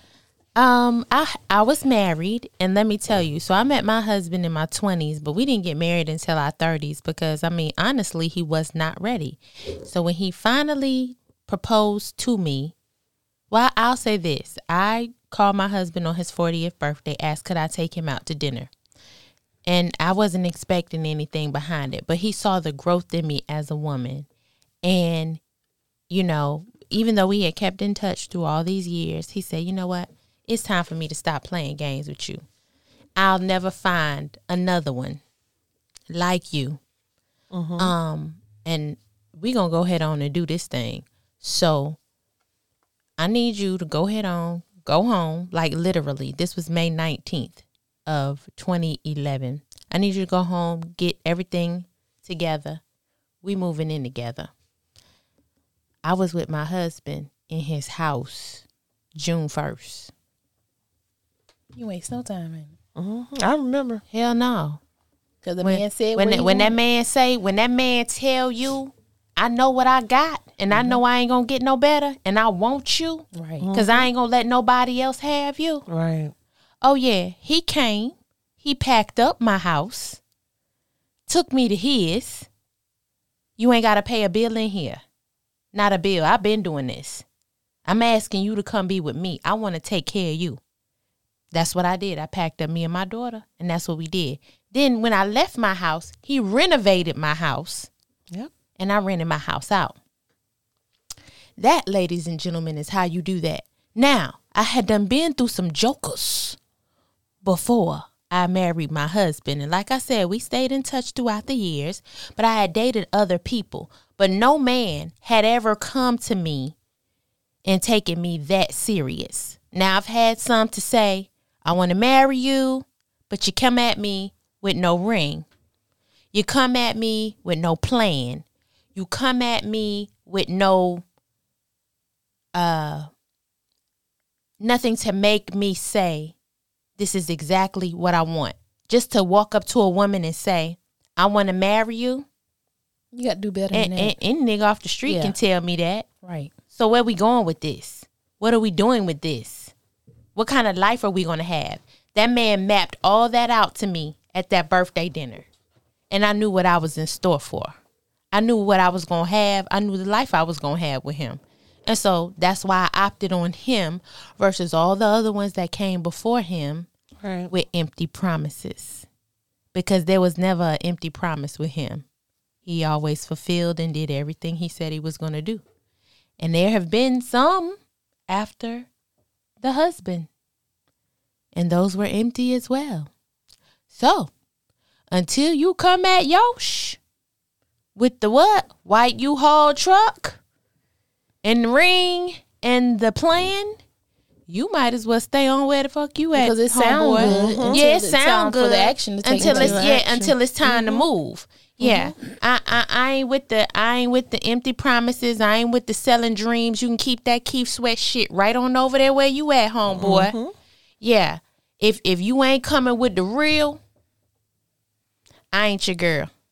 um, I I was married, and let me tell you, so I met my husband in my twenties, but we didn't get married until our thirties because, I mean, honestly, he was not ready. So when he finally proposed to me, well, I'll say this: I called my husband on his fortieth birthday, asked could I take him out to dinner. And I wasn't expecting anything behind it, but he saw the growth in me as a woman. And you know, even though we had kept in touch through all these years, he said, you know what? It's time for me to stop playing games with you. I'll never find another one like you. Um, and we gonna go ahead on and do this thing. So I need you to go ahead on, go home. Like literally, this was May 19th. of 2011. I need you to go home, get everything together. We moving in together. I was with my husband in his house June 1st. You waste no time, man. Mhm. I remember. Hell no. Because the when, man said when that, when that man say when that man tell you I know what I got and I know I ain't gonna get no better and I want you right. because I ain't gonna let nobody else have you. Right. Oh yeah, he came. He packed up my house, took me to his. You ain't gotta pay a bill in here. Not a bill. I've been doing this. I'm asking you to come be with me. I want to take care of you. That's what I did. I packed up me and my daughter, and that's what we did. Then when I left my house, he renovated my house, Yep. and I rented my house out. That, ladies and gentlemen, is how you do that. Now, I had done been through some jokers before I married my husband. And like I said, we stayed in touch throughout the years, but I had dated other people. But no man had ever come to me and taken me that serious. Now, I've had some to say, I want to marry you, but you come at me with no ring. You come at me with no plan. You come at me with no uh nothing to make me say this is exactly what I want. Just to walk up to a woman and say, I want to marry you. You got to do better And, than that. and, any nigga off the street Yeah. can tell me that. right. So where we going with this? What are we doing with this? What kind of life are we going to have? That man mapped all that out to me at that birthday dinner. And I knew what I was in store for. I knew what I was going to have. I knew the life I was going to have with him. And so that's why I opted on him versus all the other ones that came before him Right. with empty promises. Because there was never an empty promise with him. He always fulfilled and did everything he said he was going to do. And there have been some after the husband. And those were empty as well. So, until you come at Yosh with the what? White U-Haul truck and the ring and the plan, you might as well stay on where the fuck you at. Because it sounds good until Yeah, it sounds sound time for good the action to take until it's yeah action. until it's time to mm-hmm. move. Yeah, I, I I ain't with the I ain't with the empty promises. I ain't with the selling dreams. You can keep that Keith Sweat shit right on over there where you at, homeboy. Yeah, if if you ain't coming with the real, I ain't your girl.